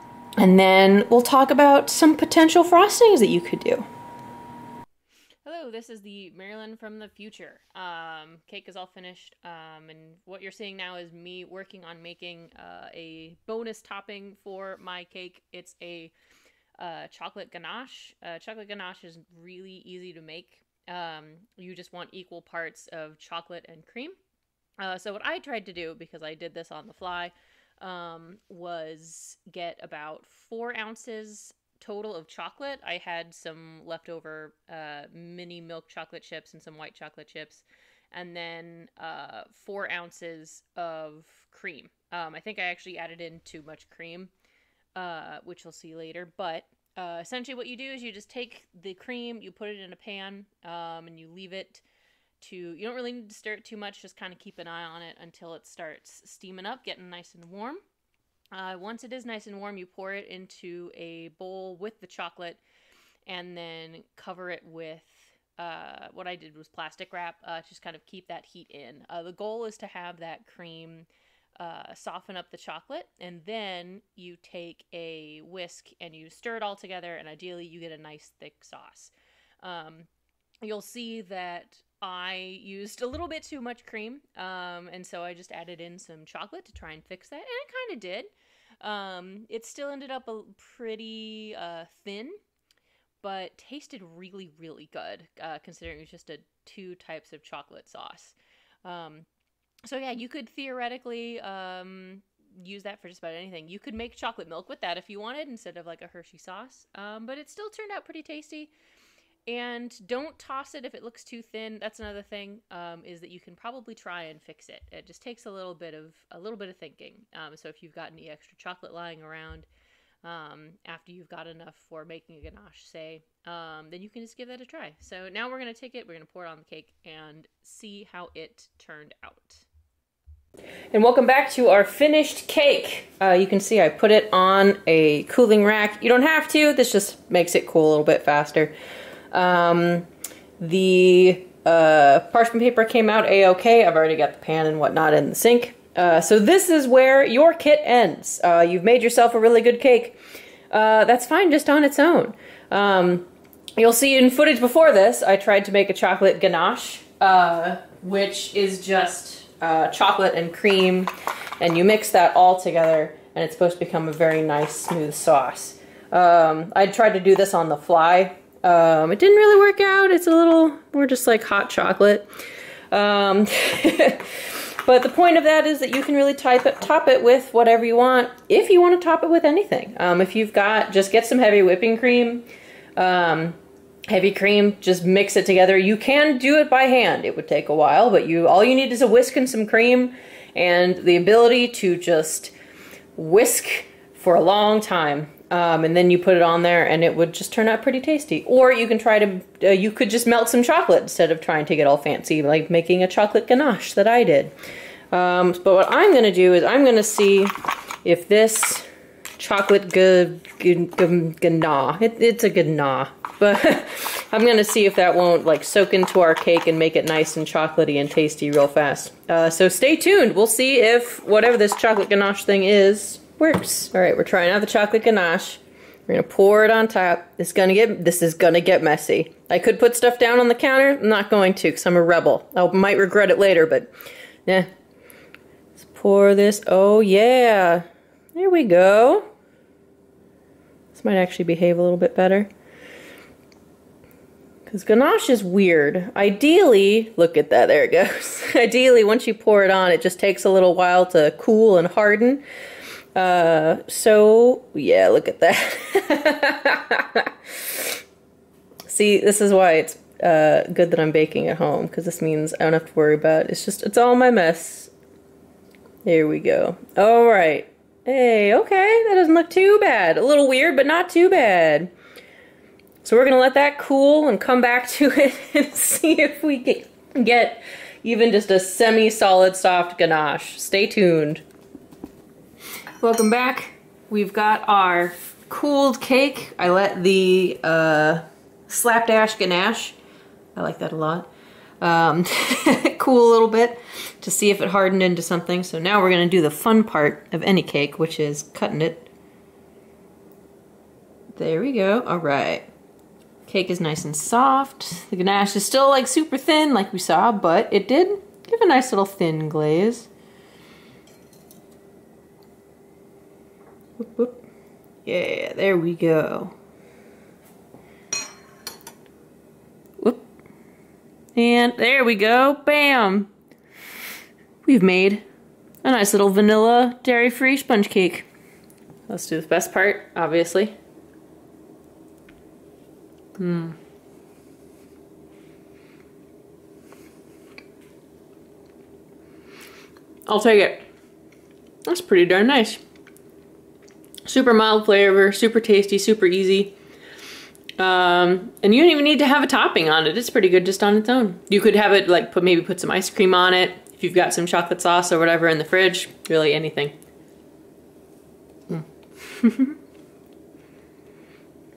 and then we'll talk about some potential frostings that you could do this is the Marilyn from the future. Um, cake is all finished, um, and what you're seeing now is me working on making uh, a bonus topping for my cake. It's a uh, chocolate ganache. Uh, chocolate ganache is really easy to make. Um, you just want equal parts of chocolate and cream. Uh, so what I tried to do, because I did this on the fly, um, was get about four ounces total of chocolate, I had some leftover uh, mini milk chocolate chips and some white chocolate chips, and then uh, four ounces of cream. Um, I think I actually added in too much cream, uh, which you'll see later. But uh, essentially, what you do is you just take the cream, you put it in a pan, um, and you leave it to. You don't really need to stir it too much. Just kind of keep an eye on it until it starts steaming up, getting nice and warm. Uh, once it is nice and warm, you pour it into a bowl with the chocolate and then cover it with uh, what I did was plastic wrap, uh, just kind of keep that heat in. Uh, the goal is to have that cream uh, soften up the chocolate, and then you take a whisk and you stir it all together, and ideally you get a nice thick sauce. Um, you'll see that I used a little bit too much cream, um, and so I just added in some chocolate to try and fix that, and it kind of did. Um, it still ended up a pretty uh, thin, but tasted really, really good, uh, considering it was just a two types of chocolate sauce. Um, so yeah, you could theoretically um, use that for just about anything. You could make chocolate milk with that if you wanted instead of like a Hershey sauce, um, but it still turned out pretty tasty. And don't toss it if it looks too thin. That's another thing um, is that you can probably try and fix it. It just takes a little bit of a little bit of thinking. Um, so if you've got any extra chocolate lying around um, after you've got enough for making a ganache, say, um, then you can just give that a try. So now we're gonna take it, we're gonna pour it on the cake and see how it turned out. And welcome back to our finished cake. Uh, you can see I put it on a cooling rack. You don't have to, this just makes it cool a little bit faster. Um, the uh, parchment paper came out a-okay. I've already got the pan and whatnot in the sink. Uh, so this is where your kit ends. Uh, you've made yourself a really good cake. Uh, that's fine just on its own. Um, you'll see in footage before this, I tried to make a chocolate ganache, uh, which is just uh, chocolate and cream, and you mix that all together, and it's supposed to become a very nice smooth sauce. Um, I tried to do this on the fly, um, it didn't really work out. It's a little more just like hot chocolate. Um, but the point of that is that you can really it, top it with whatever you want, if you want to top it with anything. Um, if you've got, just get some heavy whipping cream, um, heavy cream, just mix it together. You can do it by hand. It would take a while, but you all you need is a whisk and some cream and the ability to just whisk for a long time um, and then you put it on there and it would just turn out pretty tasty. Or you can try to, uh, you could just melt some chocolate instead of trying to get all fancy, like making a chocolate ganache that I did. Um, but what I'm going to do is I'm going to see if this chocolate ganache, it, it's a ganache, but I'm going to see if that won't like soak into our cake and make it nice and chocolatey and tasty real fast. Uh, so stay tuned. We'll see if whatever this chocolate ganache thing is works. All right, we're trying out the chocolate ganache. We're gonna pour it on top. It's gonna get, this is gonna get messy. I could put stuff down on the counter. I'm not going to because I'm a rebel. I might regret it later, but yeah. Let's pour this. Oh yeah. There we go. This might actually behave a little bit better. Because ganache is weird. Ideally, look at that, there it goes. Ideally, once you pour it on, it just takes a little while to cool and harden. Uh, so yeah, look at that. See, this is why it's uh, good that I'm baking at home because this means I don't have to worry about it. It's just, it's all my mess. Here we go. All right. Hey, okay, that doesn't look too bad. A little weird, but not too bad. So we're gonna let that cool and come back to it and see if we can get even just a semi-solid soft ganache. Stay tuned. Welcome back. We've got our cooled cake. I let the uh, slapdash ganache, I like that a lot, um, cool a little bit to see if it hardened into something. So now we're going to do the fun part of any cake, which is cutting it. There we go. All right. Cake is nice and soft. The ganache is still like super thin like we saw, but it did give a nice little thin glaze. Whoop, whoop. Yeah, there we go. Whoop. And there we go. Bam! We've made a nice little vanilla dairy-free sponge cake. Let's do the best part, obviously. Hmm. I'll take it. That's pretty darn nice. Super mild flavor, super tasty, super easy. Um, and you don't even need to have a topping on it. It's pretty good just on its own. You could have it like put maybe put some ice cream on it if you've got some chocolate sauce or whatever in the fridge. Really anything. Mm.